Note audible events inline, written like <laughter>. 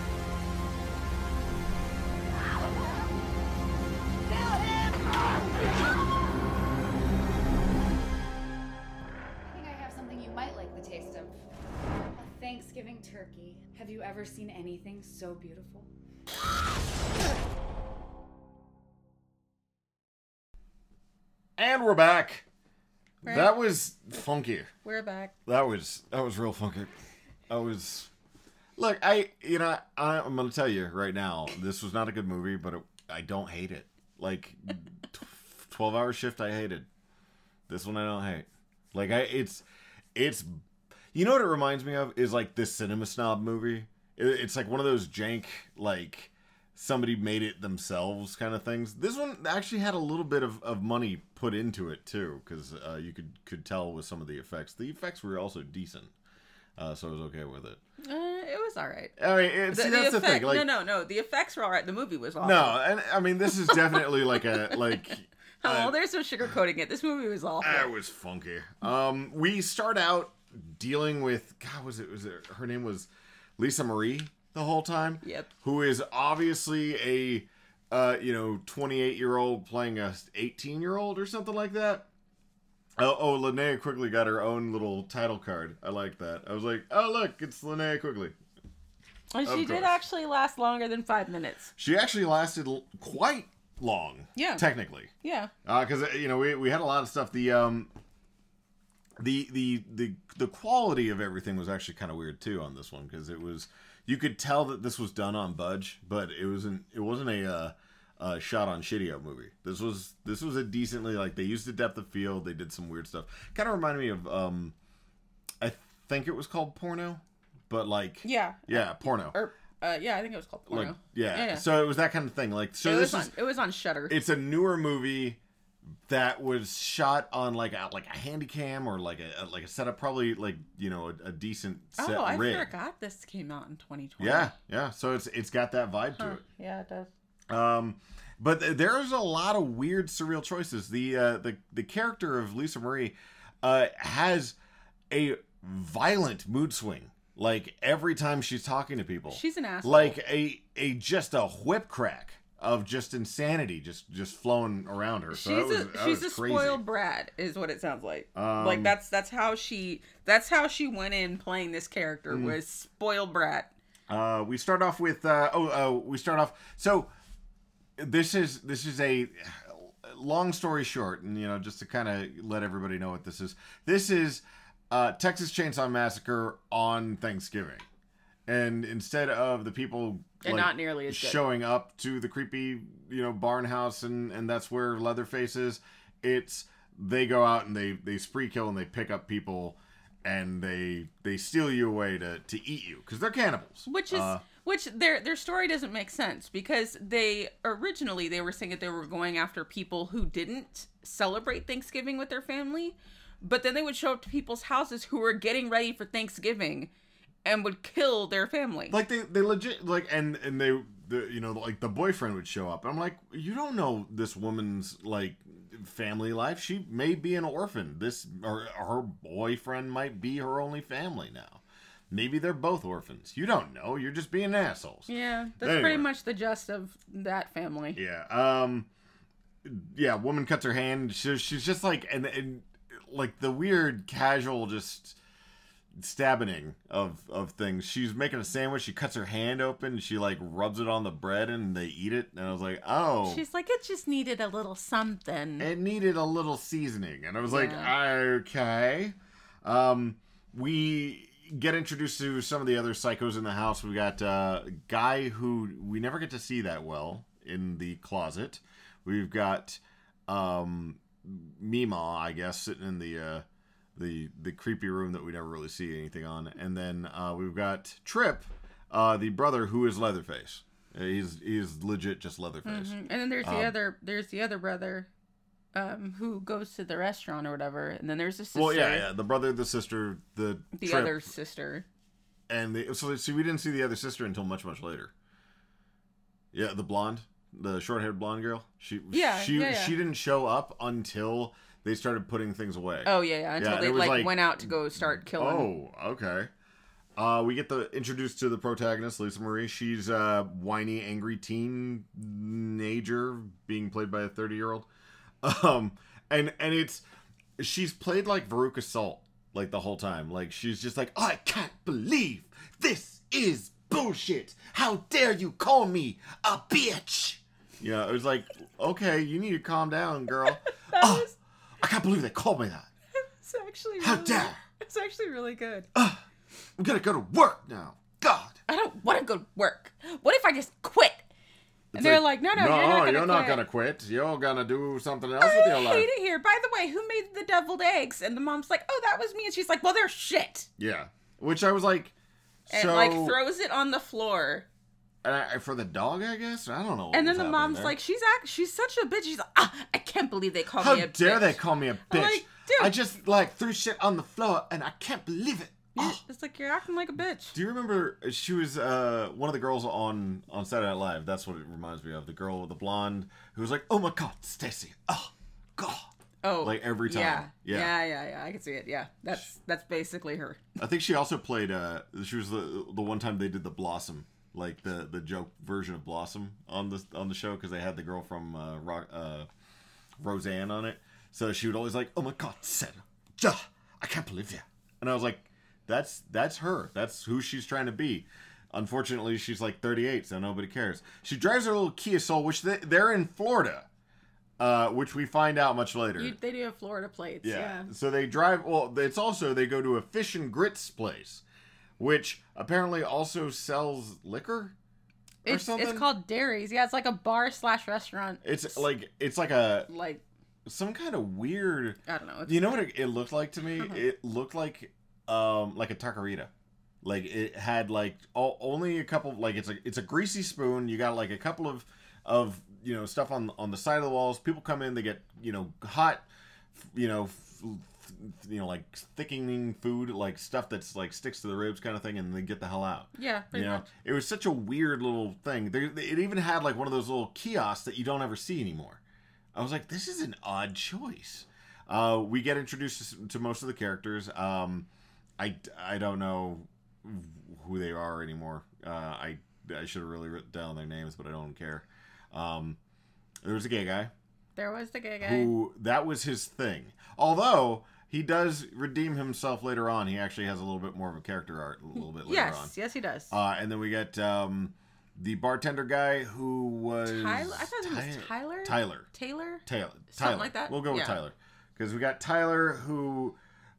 You ever seen anything so beautiful? And we're back. Right. That was funky. We're back. That was that was real funky. I was look. I you know I, I'm gonna tell you right now. This was not a good movie, but it, I don't hate it. Like tw- twelve hour shift, I hated. This one I don't hate. Like I, it's it's you know what it reminds me of is like this cinema snob movie. It's like one of those jank like somebody made it themselves kind of things. This one actually had a little bit of, of money put into it too, because uh, you could could tell with some of the effects. The effects were also decent, uh, so I was okay with it. Uh, it was all right. I mean, it, see, that's the thing. Like, no, no, no. The effects were all right. The movie was awful. no, and I mean, this is definitely like a like. <laughs> Oh, there's no sugarcoating it. This movie was awful. That was funky. Um, we start out dealing with God. Was it? Was it? Her name was Lisa Marie the whole time. Yep. Who is obviously a uh, you know, 28 year old playing a 18 year old or something like that. Oh, oh, Linnea Quigley got her own little title card. I like that. I was like, oh, look, it's Linnea Quigley. And she did actually last longer than five minutes. She actually lasted l- quite long. Yeah. Technically. Yeah. because you know we, we had a lot of stuff. The um, the the the the quality of everything was actually kind of weird too on this one because it was you could tell that this was done on budge, but it wasn't it wasn't a uh, uh, shot on shitty movie. This was this was a decently like they used the depth of field. They did some weird stuff. Kind of reminded me of um, I think it was called porno, but like Yeah. yeah porno. Or uh, yeah, I think it was called porno. Like yeah. Yeah, yeah. so it was that kind of thing. Like so it this was is. It was on Shudder. it's a newer movie that was shot on like a like a handy cam or like a like a setup probably like you know a, a decent set oh, I rig forgot this came out in 2020. yeah yeah so it's it's got that vibe to it Yeah, it does. um but th- there's a lot of weird surreal choices the uh the the character of lisa marie uh has a violent mood swing like every time she's talking to people She's an asshole. like a a just a whip crack of just insanity just just flowing around her so she's that was, a that she's a crazy. spoiled brat, is what it sounds like. Um, like that's that's how she that's how she went in playing this character Mm. was spoiled brat. Uh, we start off with uh, oh uh, we start off so this is this is a long story short and you know just to kind of let everybody know what this is this is uh, Texas Chainsaw Massacre on Thanksgiving and instead of the people And like, not nearly as good. showing up to the creepy you know barn house and and that's where Leatherface is it's they go out and they they spree kill and they pick up people and they they steal you away to to eat you because they're cannibals Which is Uh, which their their story doesn't make sense because they originally they were saying that they were going after people who didn't celebrate Thanksgiving with their family, but then they would show up to people's houses who were getting ready for Thanksgiving and would kill their family. like they they legit like and and they the you know like the boyfriend would show up. I'm like you don't know this woman's like family life. She may be an orphan. This or her boyfriend might be her only family now. Maybe they're both orphans. You don't know. You're just being assholes. Yeah, that's Anyway. pretty much the gist of that family. yeah um yeah woman cuts her hand. She, she's just like and and like the weird casual just stabbing of of things. She's making a sandwich. She cuts her hand open and she like rubs it on the bread and they eat it. And i was like oh. She's like, it just needed a little something. it needed a little seasoning. And i was like okay. Um we get introduced to some of the other psychos in the house. We got uh, a guy who we never get to see that well in the closet. We've got um mima i guess sitting in the uh the the creepy room that we never really see anything on and then uh we've got trip uh the brother who is leatherface he's he's legit just leatherface Mhm. And then there's the Um, other there's the other brother um who goes to the restaurant or whatever. And then there's a sister. Well, yeah, yeah. The brother, the sister, the The trip, other sister. and the so see we didn't see the other sister until much much later. Yeah, the blonde, the short-haired blonde girl. She Yeah, she yeah, yeah. she didn't show up until they started putting things away. Oh yeah, yeah. Until Yeah, they like, like- went out to go start killing. Oh, okay. Uh, we get the introduced to the protagonist, Lisa Marie. She's a whiny, angry teenager being played by a thirty-year-old. Um, and and it's she's played like Veruca Salt like the whole time. Like she's just like, I can't believe this is bullshit. How dare you call me a bitch? Yeah, it was like, okay, you need to calm down, girl. <laughs> oh, I can't believe they called me that. <laughs> It's actually How really, dare! It's actually really good. I'm gonna go to work now. God. I don't want to go to work. What if I just quit? And they're like, no, no, you're not gonna you're not quit." gonna quit. You're gonna do something else with your I life. hate it here. By the way, who made the deviled eggs? And the mom's like, oh, that was me. And she's like, well, they're shit. Yeah, which I was like, And so like throws it on the floor. And I, for the dog, I guess I don't know. And then the mom's there. like, she's act, she's such a bitch. She's like, ah, I can't believe they call how me a dare bitch. they call me a bitch? like. I just like threw shit on the floor, and I can't believe it. Oh. It's like you're acting like a bitch. Do you remember she was uh, one of the girls on on Saturday Night Live? That's what it reminds me of. The girl with the blonde who was like, "Oh my God, Stacy! Oh God!" Oh, like every time. Yeah, Yeah. yeah, yeah, yeah. I can see it. Yeah, that's that's basically her. I think she also played. uh She was the the one time they did the Blossom, like the the joke version of Blossom on the on the show because they had the girl from uh, Rock, uh Roseanne on it. So she would always like, "Oh my God, Sarah, ja, I can't believe you," and I was like, "That's that's her. That's who she's trying to be." Unfortunately, she's like 38, so nobody cares. She drives her little Kia Soul, which they, they're in Florida, uh, which we find out much later. You, they do have Florida plates. Yeah. Yeah. So they drive. Well, it's also they go to a fish and grits place, which apparently also sells liquor or It's something. it's called Dairies. Yeah, it's like a bar slash restaurant. It's like it's like a like some kind of weird. I don't know. You know what it, it looked like to me? Uh-huh. It looked like um like a taquerita. Like it had like all, only a couple like it's a it's a greasy spoon. You got like a couple of of you know stuff on on the side of the walls. People come in, they get you know hot, you know. F- you know, like thickening food, like stuff that's like sticks to the ribs, kind of thing, and they get the hell out. yeah, pretty You know, much. it was such a weird little thing. There, it even had like one of those little kiosks that you don't ever see anymore. I was like, this is an odd choice. Uh, we get introduced to, to most of the characters. Um, I, I don't know who they are anymore. Uh, I I should have really written down their names, but I don't care. Um, there was a gay guy There was the gay guy. who that was his thing. Although he does redeem himself later on, he actually has a little bit more of a character art a little bit later yes, on. yes, he does. Uh, and then we get um, the bartender guy who was Tyler. I thought his name was Tyler. Tyler. Taylor. Taylor. Something Tyler. like that? We'll go with Tyler because we got Tyler who